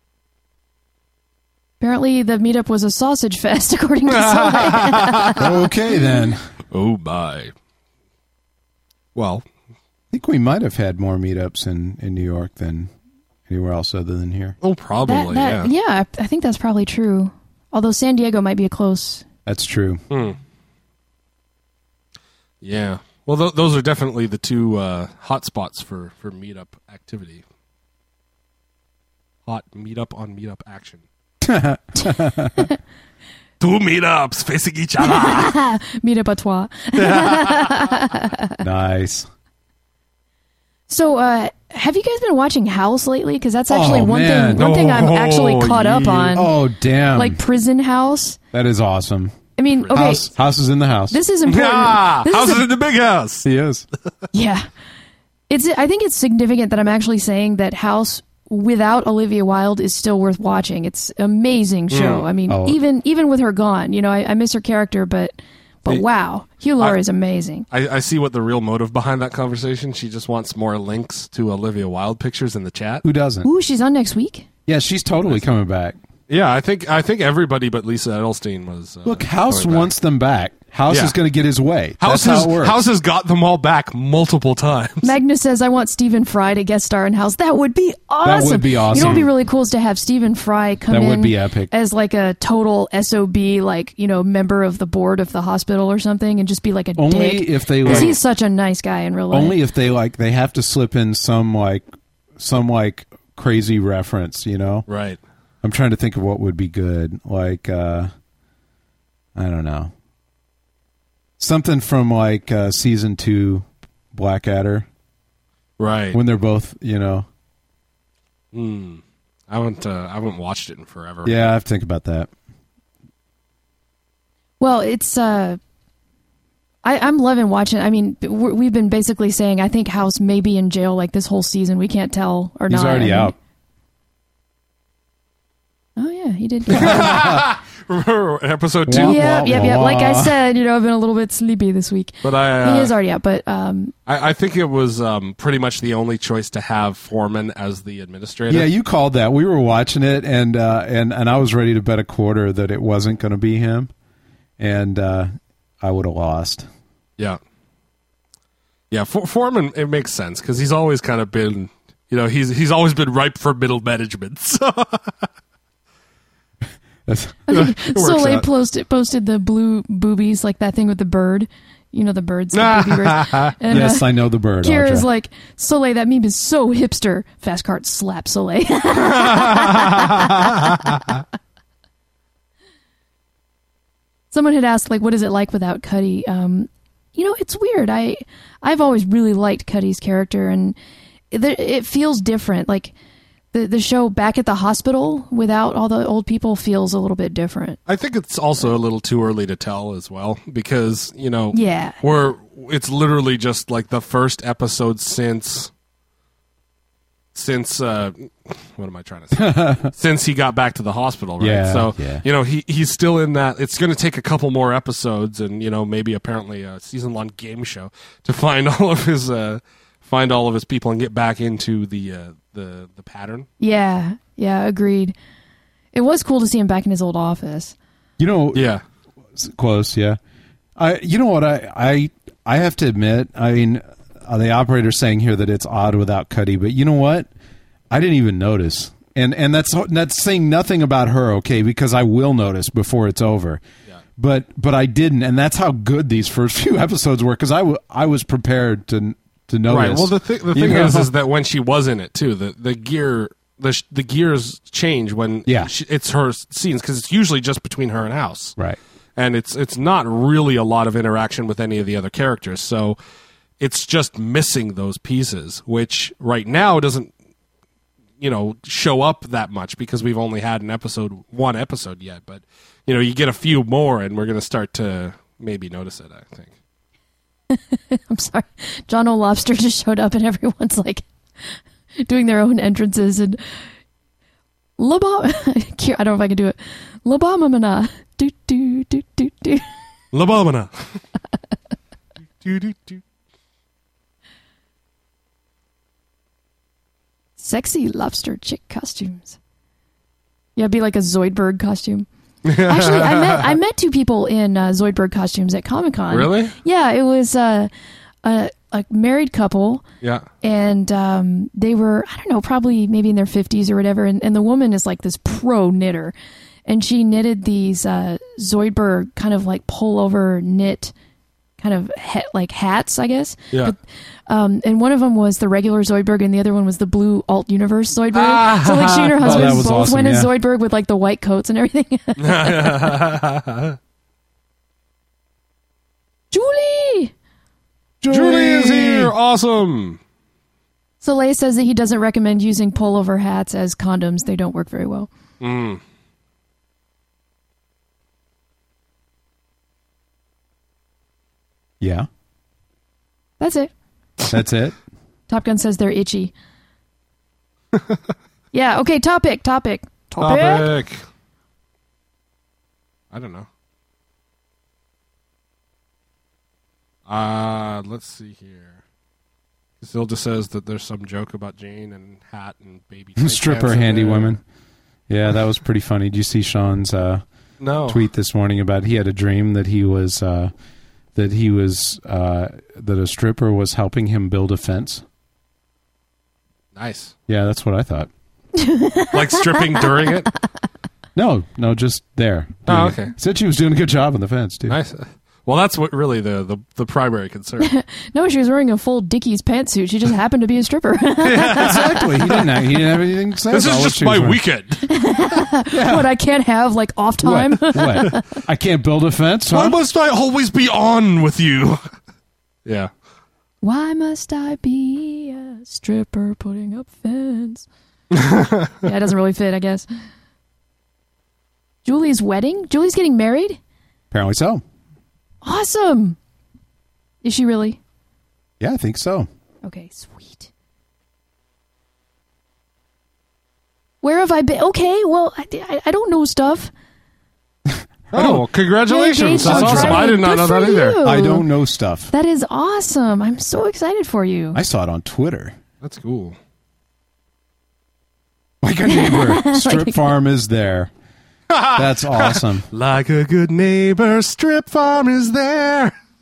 Apparently, the meetup was a sausage fest, according to someone. Okay then. I Oh, my. Well, think we might have had more meetups in, in New York than anywhere else other than here. oh, probably, That- that- yeah. I I think that's probably true. Although San Diego might be a close. That's true. Yeah. Well, th- those are definitely the two uh, hot spots for, for meetup activity. Hot meetup on meetup action. two meetups facing each other. Meetup à toi. Nice. So, uh, have you guys been watching House lately? Because that's actually Oh, one man. thing. One thing I'm Oh, actually caught up yeah. on, Oh damn. like Prison House. that is awesome. I mean, okay, House house is in the house. this is important. yeah. This Houses is a- in the big house. he is. yeah. It's. I think it's significant that I'm actually saying that House without Olivia Wilde is still worth watching. It's an amazing show. I mean, Oh. even even with her gone, you know, I, I miss her character, but but wow, Hugh Laurie is amazing. I, I see what the real motive behind that conversation. She just wants more links to Olivia Wilde pictures in the chat. Who doesn't? Ooh, she's on next week. Yeah, she's totally coming back. Yeah, I think I think everybody but Lisa Edelstein was. Uh, Look, House going back. wants them back. House Yeah. is going to get his way. House That's how has, it works. House has got them all back multiple times. Magnus says, "I want Stephen Fry to guest star in House. That would be awesome. be You know, awesome. what would be really cool is to have Stephen Fry come That in would be epic. as like a total sob, like you know, member of the board of the hospital or something, and just be like a only dick. if they because like. he's such a nice guy in real life. Only if they like. They have to slip in some like, some like crazy reference. You know, Right. I'm trying to think of what would be good. Like, uh I don't know, something from like uh season two, Blackadder, Right. when they're both. You know, I haven't uh, I haven't watched it in forever. yeah, I have to think about that. Well, it's uh, I, I'm loving watching. I mean, we're, we've been basically saying I think House may be in jail like this whole season. We can't tell or He's not. I already mean- out. Oh yeah, he did. get out. Remember episode two. Wah, yep, wah, yep, yep. wah. Like I said, you know, I've been a little bit sleepy this week. But I, he uh, is already out, but um, I I think it was um, pretty much the only choice to have Foreman as the administrator. Yeah, you called that. We were watching it, and uh, and and I was ready to bet a quarter that it wasn't going to be him, and uh, I would have lost. yeah. Yeah, for, Foreman it makes sense because he's always kind of been, you know, he's he's always been ripe for middle management. So That's, Soleil out. posted posted the blue boobies like that thing with the bird. You know the birds. The booby birds. And, yes, uh, I know the bird. Kira's Audra. like Soleil. That meme is so hipster. Fast cart slap Soleil. Someone had asked like, "What is it like without Cuddy?" Um, you know, it's weird. I I've always really liked Cuddy's character, and it, it feels different. Like the the show back at the hospital without all the old people feels a little bit different. I think it's also a little too early to tell as well because you know, Yeah. we're it's literally just like the first episode since since uh what am I trying to say? since he got back to the hospital, right? Yeah, so yeah. you know he he's still in that. It's going to take a couple more episodes and you know maybe apparently a season long game show to find all of his uh find all of his people and get back into the uh, the the pattern. Yeah, yeah, agreed. It was cool to see him back in his old office. you know, Yeah. It's close yeah i you know what i i i have to admit i mean uh, the operator's saying here that it's odd without cuddy but you know what i didn't even notice and and that's that's saying nothing about her okay because i will notice before it's over but but i didn't and that's how good these first few episodes were because I wa- I was prepared to to notice Right. Well, the, thi- the You thing know? is, is that when she was in it too, the the gear the sh- the gears change when Yeah. she, it's her s- scenes because it's usually just between her and House, right and it's it's not really a lot of interaction with any of the other characters, so it's just missing those pieces, which right now doesn't you know show up that much because we've only had an episode one episode yet, but you know you get a few more, and we're gonna start to maybe notice it. I think. I'm sorry. John O. Lobster just showed up and everyone's like doing their own entrances and Labama I don't know if I can do it. Labama Do do do do do. Labomina. do, do, do. Sexy lobster chick costumes. Yeah, it'd be like a Zoidberg costume. Actually, I met I met two people in uh, Zoidberg costumes at Comic Con. Really? Yeah, it was uh, a a married couple Yeah. and um, they were i don't know probably maybe in their 50s or whatever and, and the woman is like this pro knitter and she knitted these uh, zoidberg kind of like pullover knit kind of ha- like hats i guess Yeah. But, um, and one of them was the regular zoidberg and the other one was the blue alt universe zoidberg so like she and her husband Ah! that was both awesome, went yeah. as zoidberg with like the white coats and everything julie Julie is here. Awesome. soleil says that he doesn't recommend using pullover hats as condoms they don't work very well yeah that's it that's it Top Gun says they're itchy. yeah, okay, topic, topic. Topic. I don't know. Uh, let's see here. Zilda says that there's some joke about Jane and hat and baby tight stripper pants in handy there. women yeah that was pretty funny do you see sean's uh No. tweet this morning about he had a dream that he was uh, that he was uh, that a stripper was helping him build a fence. Nice. Yeah, that's what I thought. Like stripping during it. No, no, just there. Oh, Doing it. okay. Said she was doing a good job on the fence too. Nice. Well, that's what really the the, the primary concern. No, she was wearing a full Dickies pantsuit. She just happened to be a stripper. Exactly. He didn't. Have, he didn't have anything to say. this about is what just she was my wearing. weekend. but I can't have like off time. What? what? I can't build a fence. Why Huh? must I always be on with you? yeah. Why must I be a stripper putting up fence? yeah, it doesn't really fit, I guess. Julie's wedding? Julie's getting married? Apparently so. Awesome. Is she really? Yeah, I think so. Okay, sweet. Where have I been? Okay, well, I, I, I don't know stuff. Oh, congratulations! Engaged That's on awesome. Friday. I did not Good know for that either. you. I don't know stuff. That is awesome. I'm so excited for you. I saw it on Twitter. That's cool. Like a neighbor, strip farm is there. That's awesome. Like a good neighbor, Strip Farm is there.